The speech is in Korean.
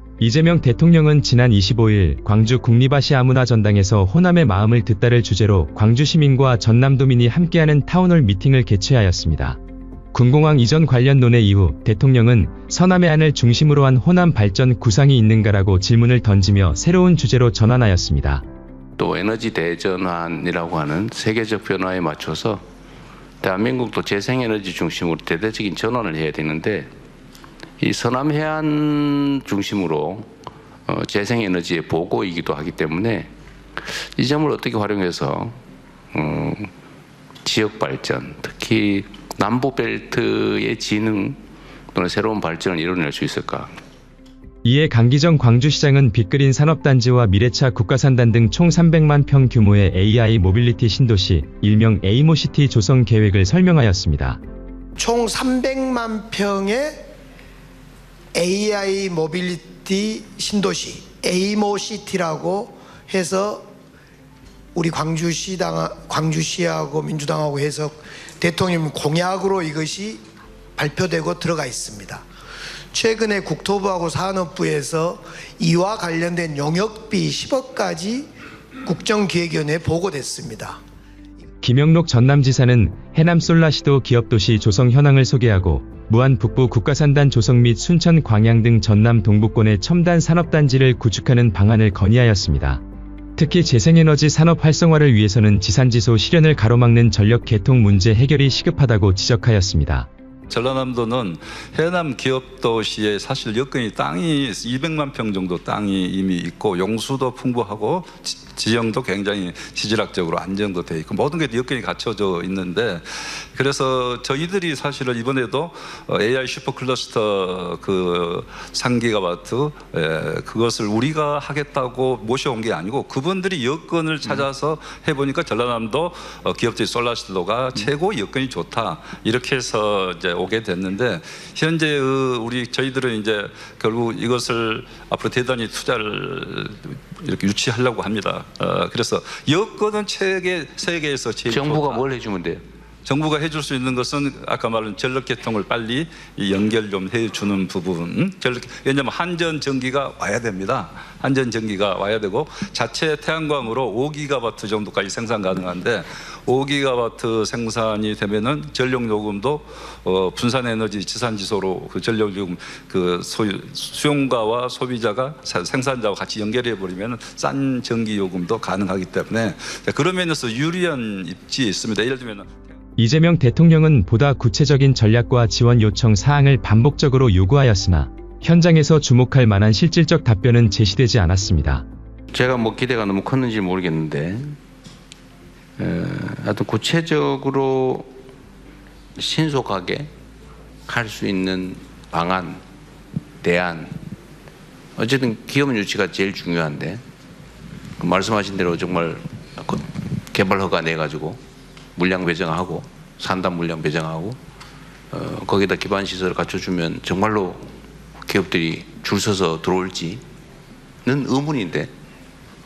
이재명 대통령은 지난 25일 광주 국립아시 아 문화 전당에서 호남의 마음을 듣다를 주제로 광주 시민과 전남도민이 함께하는 타운홀 미팅을 개최하였습니다. 군공항 이전 관련 논의 이후 대통령은 서남의 안을 중심으로 한 호남 발전 구상이 있는가라고 질문을 던지며 새로운 주제로 전환하였습니다. 또 에너지 대전환이라고 하는 세계적 변화에 맞춰서 대한민국도 재생에너지 중심으로 대대적인 전환을 해야 되는데 이 서남 해안 중심으로 어, 재생에너지의 보고이기도 하기 때문에 이 점을 어떻게 활용해서 어, 지역 발전, 특히 남부 벨트의 진흥 또는 새로운 발전을 이뤄낼 수 있을까? 이에 강기정 광주시장은 빅그린 산업단지와 미래차 국가산단 등 총 300만 평 규모의 AI 모빌리티 신도시, 일명 에이모시티 조성 계획을 설명하였습니다. 총 300만 평의 AI 모빌리티 신도시 에이모시티라고 해서 우리 광주시당 광주시하고 민주당하고 해서 대통령 공약으로 이것이 발표되고 들어가 있습니다. 최근에 국토부하고 산업부에서 이와 관련된 용역비 10억까지 국정기획위원회에 보고됐습니다. 김영록 전남지사는 해남 솔라시도 기업도시 조성 현황을 소개하고 무안 북부 국가산단 조성 및 순천 광양 등 전남 동부권의 첨단 산업단지를 구축하는 방안을 건의하였습니다. 특히 재생에너지 산업 활성화를 위해서는 지산지소 실현을 가로막는 전력 개통 문제 해결이 시급하다고 지적하였습니다. 전라남도는 해남 기업 도시에 사실 여건이 땅이 200만 평 정도 땅이 이미 있고 용수도 풍부하고 지- 지형도 굉장히 지질학적으로 안정도 돼 있고 모든 게 여건이 갖춰져 있는데 그래서 저희들이 사실은 이번에도 어, AI 슈퍼 클러스터 그 상기가바트 에, 그것을 우리가 하겠다고 모셔온 게 아니고 그분들이 여건을 찾아서 해보니까 전라남도 어, 기업체 솔라시도가 최고 여건이 좋다. 이렇게 해서 이제 오게 됐는데 현재 의 우리 저희들은 이제 결국 이것을 앞으로 대단히 투자를 이렇게 유치하려고 합니다. 어, 그래서 여건은 세계 세계에서 제일 정부가 좋다. 뭘 해주면 돼요? 정부가 해줄 수 있는 것은 아까 말한 전력 개통을 빨리 이 연결 좀 해주는 부분. 전력 왜냐하면 한전 전기가 와야 됩니다. 한전 전기가 와야 되고 자체 태양광으로 5기가와트 정도까지 생산 가능한데 5기가와트 생산이 되면은 전력 요금도 어, 분산 에너지 지산 지소로 그 전력 요금 그 소유 수용가와 소비자가 사- 생산자와 같이 연결해 버리면 싼 전기 요금도 가능하기 때문에 그런 면에서 유리한 입지에 있습니다. 예를 들면 이재명 대통령은 보다 구체적인 전략과 지원 요청 사항을 반복적으로 요구하였으나 현장에서 주목할 만한 실질적 답변은 제시되지 않았습니다. 제가 뭐 기대가 너무 컸는지 모르겠는데 에, 하여튼 구체적으로 신속하게 할수 있는 방안, 대안 어쨌든 기업 유치가 제일 중요한데 그 말씀하신 대로 정말 그 개발 허가 내 가지고 물량 배정하고 산단 물량 배정하고 어, 거기다 기반 시설을 갖춰주면 정말로 기업들이 줄 서서 들어올지는 의문인데